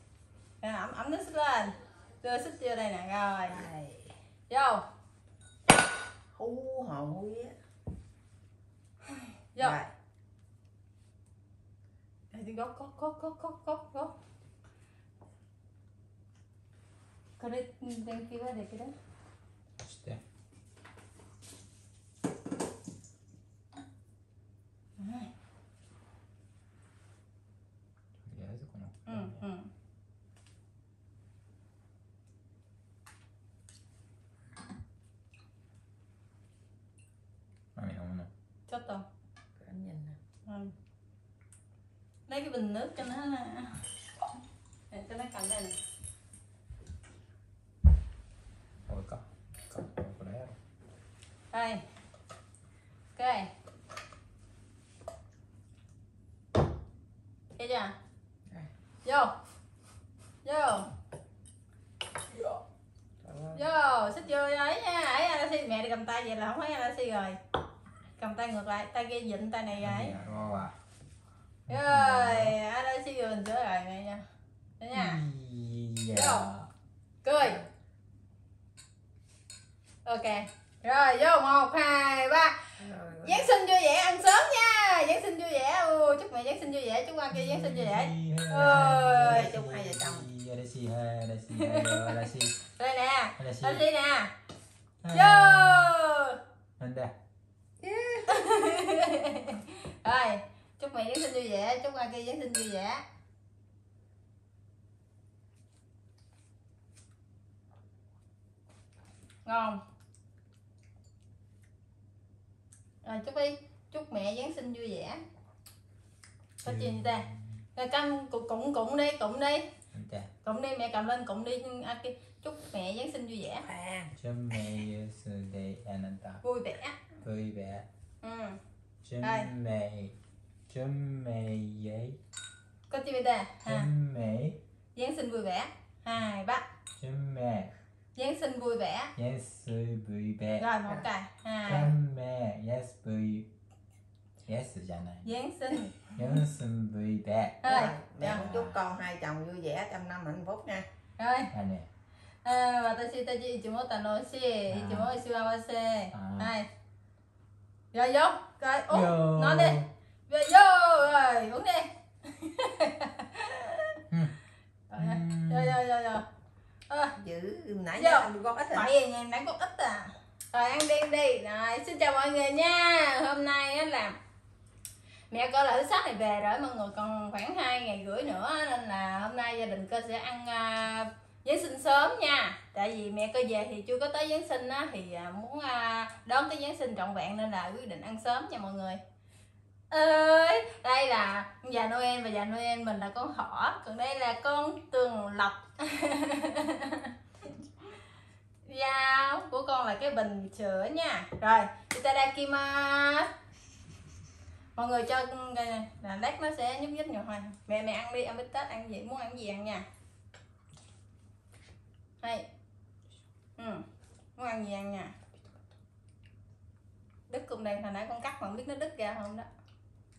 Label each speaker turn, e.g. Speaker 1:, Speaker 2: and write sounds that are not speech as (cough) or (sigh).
Speaker 1: Rồi, ẩm ẩm nước xích lên. Đưa xích vô đây nè rồi. Vô.
Speaker 2: Hú hồn hú vía.
Speaker 1: vô.
Speaker 2: Rồi.
Speaker 1: Đi gót gót gót gót gót gót gót có đây đang kia qua đây kia đó lấy cái bình nước cho nó để cho nó cầm đây
Speaker 3: này Ôi, cầm, cầm, cầm
Speaker 1: đây. Ok. Thấy chưa? Vô. Vô. Vô xích vô ấy nha ấy là xin mẹ đi cầm tay vậy là không thấy là xin rồi. Cầm tay ngược lại tay kia dịnh tay này ấy rồi anh đã xin mình sửa lại này nha Đấy nha
Speaker 3: yeah. vô
Speaker 1: cười ok rồi vô một hai ba giáng sinh vui vẻ ăn sớm nha giáng sinh vui vẻ Ôi, chúc mẹ giáng sinh vui vẻ chúc anh kia giáng sinh vui vẻ ơi
Speaker 2: chúc hai vợ chồng
Speaker 1: đây nè đây đi nè vô rồi chúc mày Giáng sinh vui vẻ chúc ai kia Giáng sinh vui vẻ. Ngon. Rồi chúc đi. Chúc mẹ Giáng sinh vui vẻ. Có dạ. gì ta? Rồi cầm cũng cũng đi cũng đi.
Speaker 3: Dạ.
Speaker 1: Cũng đi mẹ cầm lên cũng đi. À, chúc mẹ giáng sinh vui vẻ.
Speaker 3: Chúc mẹ giáng sinh
Speaker 1: vui vẻ.
Speaker 3: Vui vẻ.
Speaker 1: Ừ.
Speaker 3: chúc mẹ Chấm giấy
Speaker 1: Có chữ bê
Speaker 3: Chấm mẹ
Speaker 1: Giáng sinh vui vẻ. Hai ba.
Speaker 3: Chấm mẹ
Speaker 1: Giáng sinh vui vẻ.
Speaker 3: Yes vui vẻ.
Speaker 1: Rồi một cái. Hai.
Speaker 3: Chấm mẹ Yes vui Yes là này. Giáng sinh.
Speaker 1: Giáng sinh
Speaker 3: vui vẻ.
Speaker 1: Rồi
Speaker 2: Mẹ một chút con hai chồng vui vẻ trăm năm hạnh phúc nha.
Speaker 1: Rồi.
Speaker 3: Anh nè.
Speaker 1: À, 私たちいつも楽しい、いつも幸せ。
Speaker 3: は
Speaker 1: い。よいよ、お、
Speaker 3: な
Speaker 1: んで rồi vô rồi uống đi.
Speaker 3: Ừ.
Speaker 1: rồi rồi rồi rồi rồi
Speaker 2: Giữ nãy
Speaker 1: Vô.
Speaker 2: giờ ăn gót ít rồi.
Speaker 1: bảy ngày nãy có ít à. Rồi ăn đi ăn đi. Rồi xin chào mọi người nha. Hôm nay á là mẹ cơ là thứ sáu này về rồi mọi người còn khoảng hai ngày rưỡi nữa nên là hôm nay gia đình cơ sẽ ăn uh, Giáng sinh sớm nha. Tại vì mẹ cơ về thì chưa có tới Giáng sinh á thì à, muốn à, đón cái Giáng sinh trọn vẹn nên là quyết định ăn sớm nha mọi người ơi, đây là già Noel và già Noel mình là con thỏ, còn đây là con tường lộc (laughs) dao của con là cái bình sữa nha. Rồi itadakimasu mọi người cho, là lát nó sẽ nhúc nhích nhiều hơn mẹ mẹ ăn đi, ăn bít tết, ăn gì, muốn ăn gì ăn nha. Hay ừ muốn ăn gì ăn nha. Đứt cũng đèn hồi nãy con cắt mà không biết nó đứt ra không đó